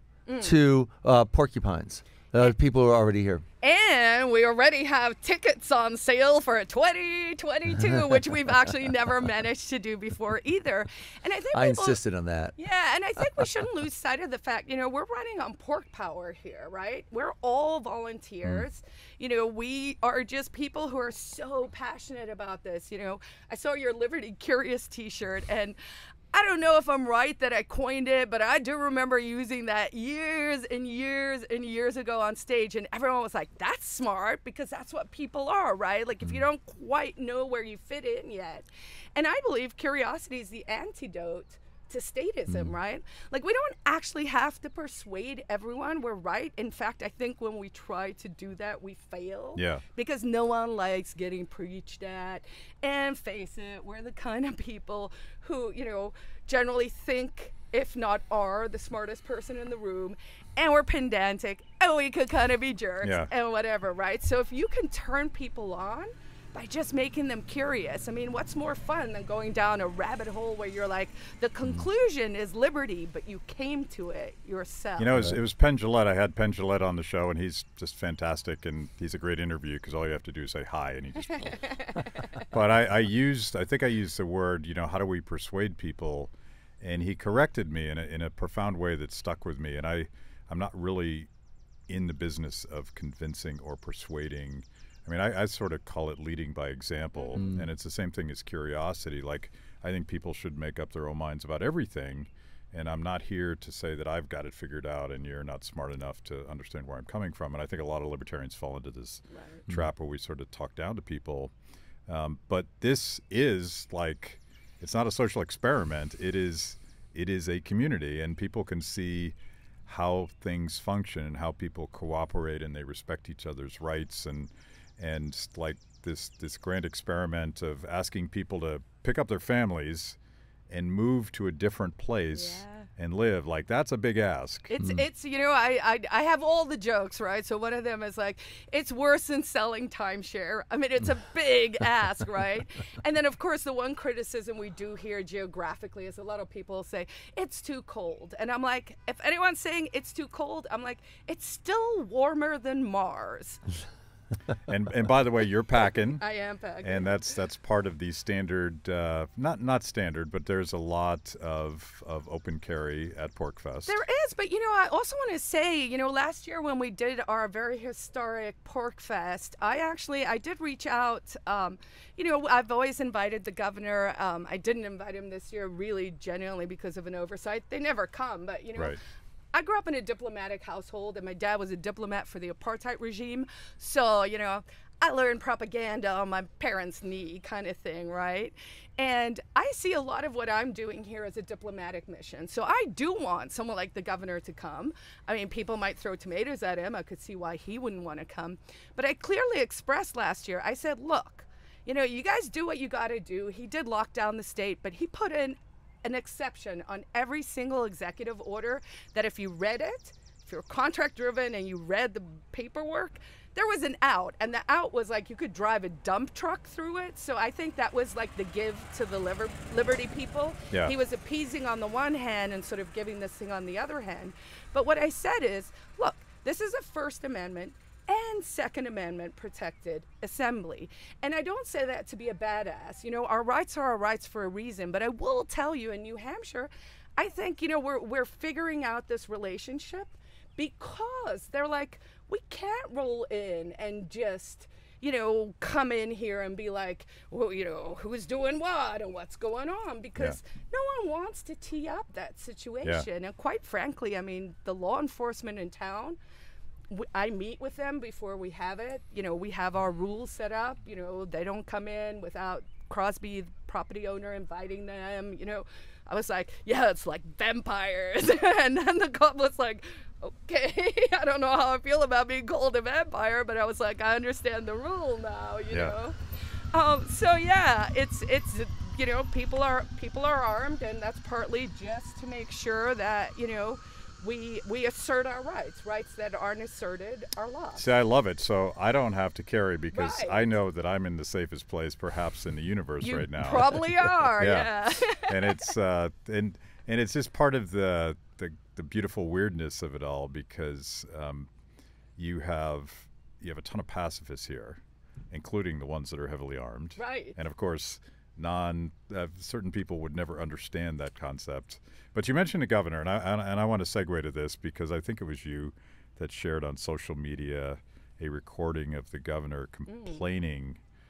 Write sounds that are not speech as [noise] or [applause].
Mm. to uh, porcupines. Uh, people are already here. And we already have tickets on sale for 2022, [laughs] which we've actually never managed to do before either. And I think I people- insisted on that. Yeah, and I think we shouldn't lose sight of the fact, you know, we're running on pork power here, right? We're all volunteers. You know, we are just people who are so passionate about this. You know, I saw your Liberty Curious t shirt, and I don't know if I'm right that I coined it, but I do remember using that years and years and years ago on stage, and everyone was like, that's smart because that's what people are, right? Like, if you mm-hmm. don't quite know where you fit in yet. And I believe curiosity is the antidote to statism, mm. right? Like we don't actually have to persuade everyone we're right. In fact, I think when we try to do that, we fail. Yeah. Because no one likes getting preached at. And face it, we're the kind of people who, you know, generally think if not are the smartest person in the room and we're pedantic and we could kind of be jerks Yeah. and whatever, right? So if you can turn people on by just making them curious. I mean, what's more fun than going down a rabbit hole where you're like, the mm. conclusion is liberty, but you came to it yourself. You know, it was, it was Penn Jillette. I had Penn Jillette on the show, and he's just fantastic, and he's a great interview because all you have to do is say hi, and he just. [laughs] [laughs] but I, I used, I think I used the word, you know, how do we persuade people, and he corrected me in a, in a profound way that stuck with me, and I, I'm not really in the business of convincing or persuading. I mean, I, I sort of call it leading by example, and it's the same thing as curiosity. Like, I think people should make up their own minds about everything, And I'm not here to say that I've got it figured out and you're not smart enough to understand where I'm coming from. And I think a lot of libertarians fall into this right. trap where we sort of talk down to people. Um, but this is like, it's not a social experiment. It is, it is a community, and people can see how things function and how people cooperate and they respect each other's rights and and like this this grand experiment of asking people to pick up their families and move to a different place yeah. and live like that's a big ask. It's mm. it's you know I, I i have all the jokes right? So one of them is like it's worse than selling timeshare. I mean it's a [laughs] big ask right? And then of course the one criticism we do hear geographically is a lot of people say it's too cold. And i'm like if anyone's saying it's too cold i'm like it's still warmer than mars [laughs] [laughs] and and by the way, you're packing. I am packing. And that's that's part of the standard, uh, not not standard, but there's a lot of of open carry at PorcFest. There is, but you know, I also want to say, you know, last year when we did our very historic PorcFest, I actually I did reach out. Um, you know, I've always invited the governor. Um, I didn't invite him this year, really genuinely because of an oversight. They never come, but you know, right. I grew up in a diplomatic household, and my dad was a diplomat for the apartheid regime. So, you know, I learned propaganda on my parents' knee, kind of thing, right? And I see a lot of what I'm doing here as a diplomatic mission. So I do want someone like the governor to come. I mean, people might throw tomatoes at him. I could see why he wouldn't want to come. But I clearly expressed last year, I said, look, you know, you guys do what you got to do. He did lock down the state, but he put in an exception on every single executive order that if you read it, if you're contract driven and you read the paperwork, there was an out, and the out was like you could drive a dump truck through it. So I think that was like the give to the liber- Liberty people. Yeah. He was appeasing on the one hand and sort of giving this thing on the other hand. But what I said is, look, this is a First Amendment and Second Amendment protected assembly. And I don't say that to be a badass. You know, our rights are our rights for a reason. But I will tell you in New Hampshire, I think, you know, we're, we're figuring out this relationship because they're like, we can't roll in and just you know, come in here and be like, well, you know, who's doing what and what's going on because yeah. no one wants to tee up that situation. Yeah. And quite frankly, I mean, the law enforcement in town, I meet with them before we have it. You know, we have our rules set up. You know, they don't come in without Crosby, property owner, inviting them. You know, I was like, yeah, it's like vampires. [laughs] and then the cop was like, okay, [laughs] I don't know how I feel about being called a vampire, but I was like, I understand the rule now. You yeah. know. Um, so yeah, it's it's you know people are people are armed, and that's partly just to make sure that you know we we assert our rights. Rights that aren't asserted are lost. See, I love it. So I don't have to carry because right. I know that I'm in the safest place, perhaps in the universe you right now. You probably [laughs] are. yeah. yeah. and it's uh, and and it's just part of the the, the beautiful weirdness of it all because um, you have you have a ton of pacifists here, including the ones that are heavily armed. Right. And of course non uh, certain people would never understand that concept. But you mentioned the governor, and I and I want to segue to this because I think it was you that shared on social media a recording of the governor mm. complaining. Mm.